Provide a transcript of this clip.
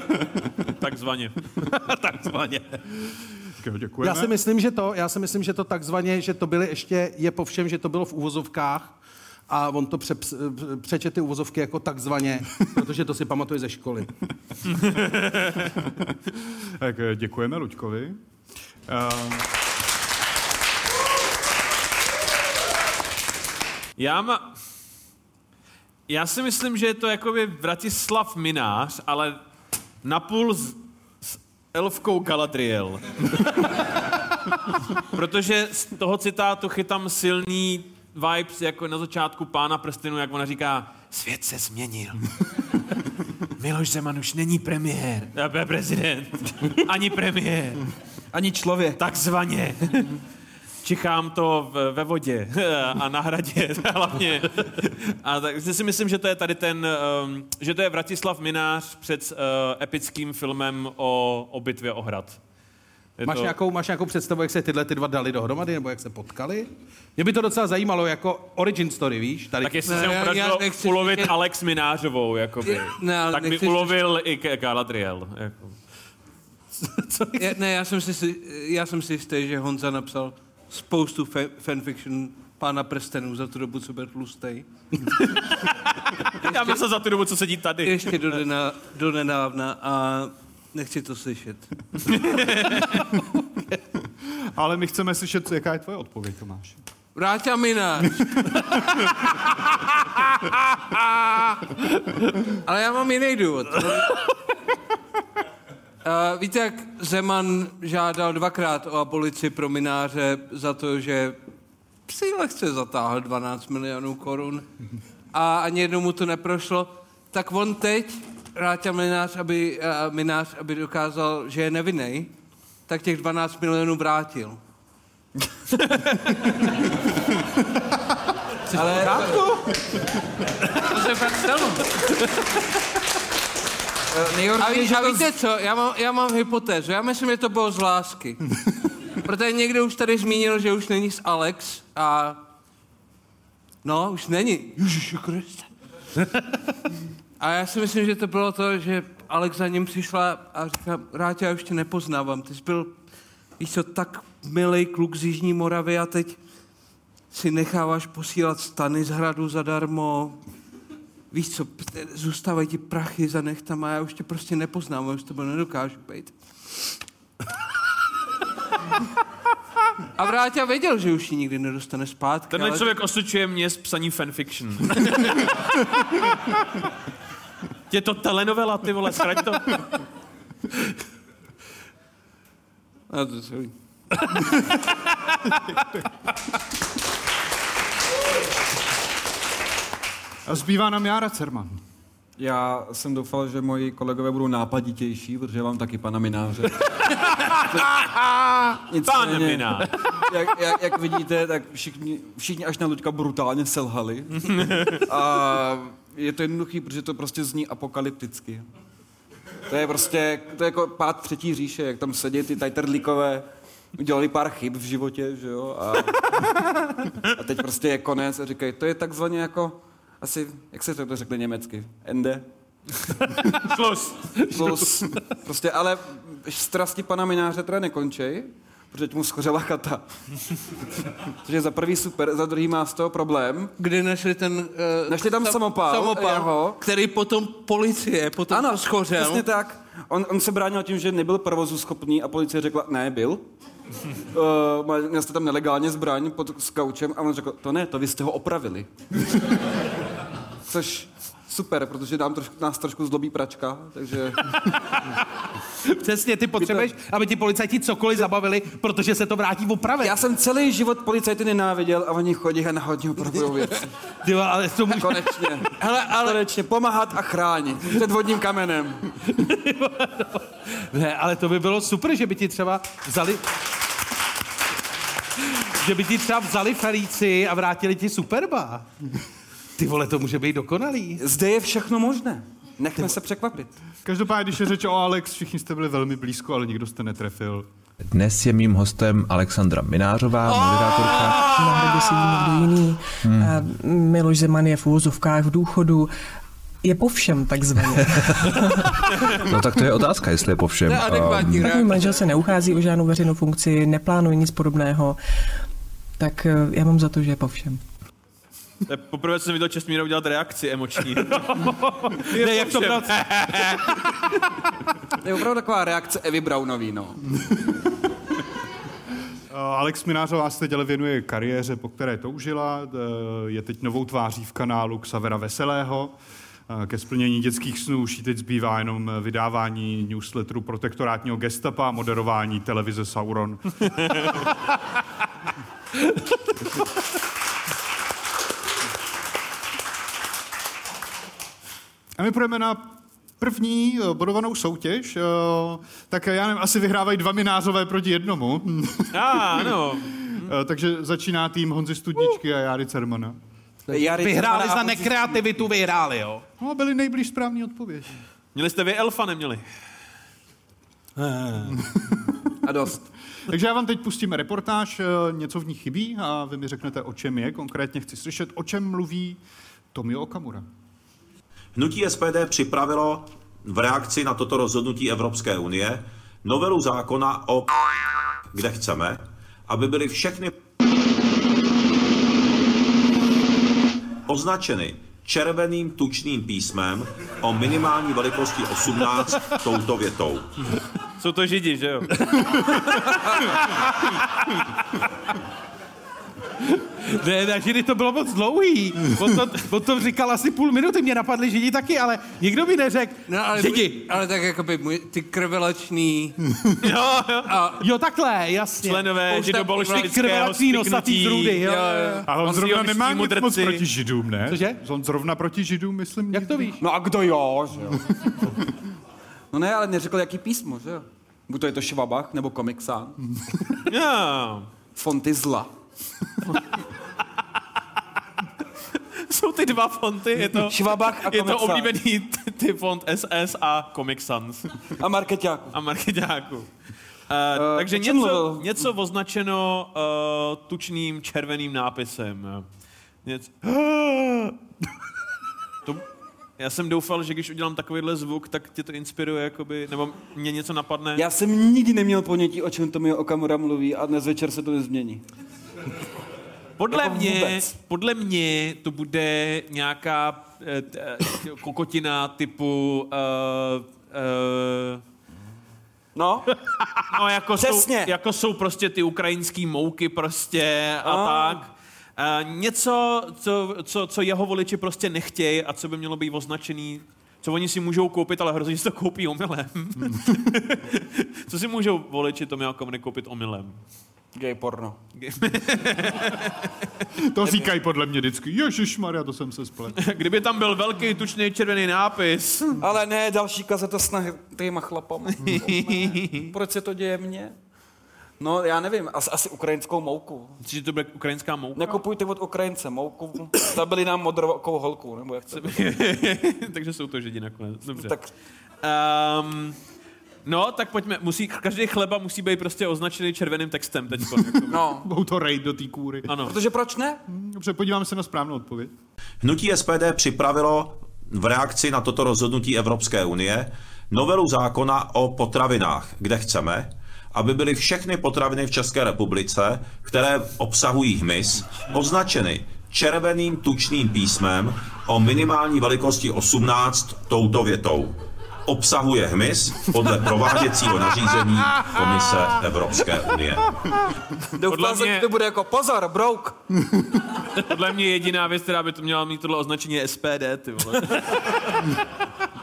Takzvaně. Takzvaně. Tak jo, Děkujeme. Já si myslím, že to, já si myslím, že to takzvaně, že to byly ještě, je po všem, že to bylo v úvozovkách a on to pře, přeče ty úvozovky jako takzvaně, protože to si pamatuje ze školy. tak eh, děkujeme Luďkovi. Eh, Já má... Já si myslím, že je to jakoby Vratislav Minář, ale napůl s, s elfkou Galadriel. Protože z toho citátu chytám silný vibes jako na začátku Pána prstenu, jak ona říká, svět se změnil. Miloš Zeman už není premiér, eh, prezident, ani premiér. Ani člověk. Takzvaně. Čichám to v, ve vodě a na hradě hlavně. A takže si myslím, že to je tady ten, ehm, že to je Vratislav Minář před eh, epickým filmem o, o bitvě o hrad. Je Máš to- nějakou, máš nějakou představu, jak se tyhle ty dva dali dohromady, nebo jak se potkali? Mě by to docela zajímalo, jako origin story, víš? Tady. Tak jestli Ne, jsem já- opravdu já nechci ulovit říct- Alex Minářovou, jakoby, Ne, ale tak mi nechci říct- ulovil i Ga- Galadriel. Jako. Je, ne, já jsem, si, já jsem si jistý, že Honza napsal spoustu fa- fanfiction pána prstenů za tu dobu, co byl tlustej. Já myslím za tu dobu, co sedí tady. Ještě do, dena, do nenávna a nechci to slyšet. ale my chceme slyšet, jaká je tvoje odpověď, Tomáš. Vráťa Minář. Ale já mám jiný důvod. Uh, víte, jak Zeman žádal dvakrát o abolici pro mináře za to, že si lehce zatáhl 12 milionů korun a ani jednomu to neprošlo, tak on teď, Ráťa Minář, aby, uh, minář, aby dokázal, že je nevinný, tak těch 12 milionů vrátil. Ale... To se fakt stalo. Nejhorší A, je, ví, že a to víte co, já mám, já mám hypotézu. Já myslím, že to bylo z lásky. Protože někdo už tady zmínil, že už není s Alex a... No, už není. Ježiši Kriste. A já si myslím, že to bylo to, že Alex za ním přišla a říká, rád já už tě nepoznávám. Ty jsi byl, víš co, tak milý kluk z Jižní Moravy a teď si necháváš posílat stany z hradu zadarmo. Víš co, p- zůstávají ti prachy za nechtama, já už tě prostě nepoznám, já už s tebou nedokážu být. A Vráťa věděl, že už ji nikdy nedostane zpátky. Tenhle ale- člověk osočuje mě z psaní fanfiction. Je to telenovela, ty vole, srať to. A No, to je celý. A zbývá nám Jára Cerman. Já jsem doufal, že moji kolegové budou nápaditější, protože mám taky pana Mináře. Pán Miná. jak, jak, jak vidíte, tak všichni, všichni až na Luďka brutálně selhali. A je to jednoduchý, protože to prostě zní apokalypticky. To je prostě, to je jako pád třetí říše, jak tam sedí ty tajterlíkové, udělali pár chyb v životě, že jo, a, a teď prostě je konec a říkají, to je takzvaně jako, asi, jak se to řekne německy, ende, Šlus. Plus, prostě, ale strasti pana Mináře teda nekončej, protože teď mu schořela chata. Což je za prvý super, za druhý má z toho problém. Kdy našli ten... Uh, Našli tam samopal, samopal jeho. který potom policie, potom ano, schořel. Přesně tak. On, on se bránil tím, že nebyl provozu schopný a policie řekla, ne, byl. Uh, měl jste tam nelegálně zbraň pod s kaučem a on řekl, to ne, to vy jste ho opravili. Což super, protože nám trošku, nás trošku zlobí pračka, takže... Přesně, ty potřebuješ, aby ti policajti cokoliv zabavili, protože se to vrátí v opravě. Já jsem celý život policajty nenáviděl a oni chodí a nahodně opravují věci. Ty vole, ale Jako- to může... Konečně. Hele, ale... Konečně pomáhat a chránit před vodním kamenem. Ne, ale to by bylo super, že by ti třeba vzali... Že by ti třeba vzali felíci a vrátili ti superba. Ty vole, to může být dokonalý. Zde je všechno možné. Nechme se překvapit. Každopádně, když je řeč o Alex, všichni jste byli velmi blízko, ale nikdo jste netrefil. Dnes je mým hostem Alexandra Minářová, moderátorka. na hradě sedí někdo jiný. A Miloš Zeman je v úvozovkách v důchodu. Je po všem takzvaně. No tak to je otázka, jestli je po všem. To je Um. adekvátní Tak můj reakce. manžel se neuchází o žádnou veřejnou funkci, neplánuje nic podobného. Tak eh, já mám za to, že je po všem. To je Poprvé jsem viděl Čestmíra udělat reakci emoční. Ne, jak to brat? Je opravdu taková reakce Evy Brownový, no. Eh, Alex Minářová se teď ale věnuje kariéře, po které toužila. Eh, Je teď novou tváří v kanálu Xavera Veselého. Eh, Ke splnění dětských snů už jí teď zbývá jenom eh, vydávání newsletteru protektorátního gestapa a moderování televize Sauron. A my půjdeme na první eh, bodovanou soutěž. Eh, Tak eh, já nevím, asi vyhrávají dva minářové proti jednomu. A, no. Eh, takže začíná tým Honzi Studničky a Járy Cermana. Jary Vyhráli Cimrana za a Honzi- nekreativitu, vyhráli, jo. No, byli nejblíž správný odpověď. Měli jste vy elfa, neměli? A dost. Takže já vám teď pustím reportáž, eh, něco v ní chybí a vy mi řeknete, o čem je. Konkrétně chci slyšet, o čem mluví Tomio Okamura. Hnutí SPD připravilo v reakci na toto rozhodnutí Evropské unie novelu zákona o kde chceme, aby byly všechny označeny červeným tučným písmem o minimální velikosti 18 touto větou. Jsou to židi, že jo? Ne, na Židy to bylo moc dlouhý. On to, on to říkal asi půl minuty, mě napadli Židi taky, ale nikdo mi neřekl. No, ale, Židi. ale tak jakoby můj, ty krvelační... Jo, jo. Jo, takhle, jasně. Členové Spousta židobolševického Krvelační nosatý spiknutí. zrudy, jo. jo, jo. A on On zrovna zionistský nemá nic moc mudrci. proti židům, ne? Cože? On zrovna proti židům, myslím. Jak nic to nemá. víš? No a kdo jo, že jo. No ne, ale neřekl, jaký písmo, že jo. Buď to je to Švabach, nebo Komiksán. Jo. Fonty zla. Jsou ty dva fonty, je to, Švabach a No. je to Comic Sans. oblíbený ty, ty font SS a Comic Sans A Markeťáku. a Markeťáku. Uh, takže Eh, o čem něco, mluvil? něco označeno uh, tučným červeným nápisem. Něco... to, já jsem doufal, že když udělám takovýhle zvuk, tak tě to inspiruje, jakoby, nebo mě něco napadne. Já jsem nikdy neměl ponětí, o čem to mi Okamura mluví a dnes večer se to nezmění. Podle Jako mě, vůbec. podle mě to bude nějaká eh, t- eh, kokotina typu... Uh, uh, No, no jako Přesně. jsou, jako jsou prostě ty ukrajinský mouky prostě a, A. tak. Uh, něco, co, co, co jeho voliči prostě nechtějí a co by mělo být označený co oni si můžou koupit, ale hrozně si to koupí omylem. co si můžou voliči Tomia Okamura koupit omylem? gay porno. To říkají podle mě vždycky. Ježíš Maria, to jsem se spletl. Kdyby tam byl velký tučný červený nápis. Ale ne, další kazeta s nahatýma chlapama. Proč se to děje mně? No, já nevím, asi, asi ukrajinskou mouku. Že to bude ukrajinská mouka? Nekupujte od Ukrajince mouku, zabili nám modrou holku, nebo jak to Takže jsou to židi nakonec. Dobře. Tak Um, no, tak pojďme. Musí, každý chleba musí být prostě označený červeným textem teď. no, Budou to raid do té kůry. Ano. protože proč ne? Dobře, podíváme se na správnou odpověď. Hnutí SPD připravilo v reakci na toto rozhodnutí Evropské unie novelu zákona o potravinách, kde chceme, aby byly všechny potraviny v České republice, které obsahují hmyz, označeny červeným tučným písmem o minimální velikosti 18 touto větou. Obsahuje hmyz podle prováděcího nařízení Komise Evropské unie. Doufám, mě- mě... že to bude jako pozor, brouk. Podle mě jediná věc, která by to měla mít tohle označení je SPD, ty vole.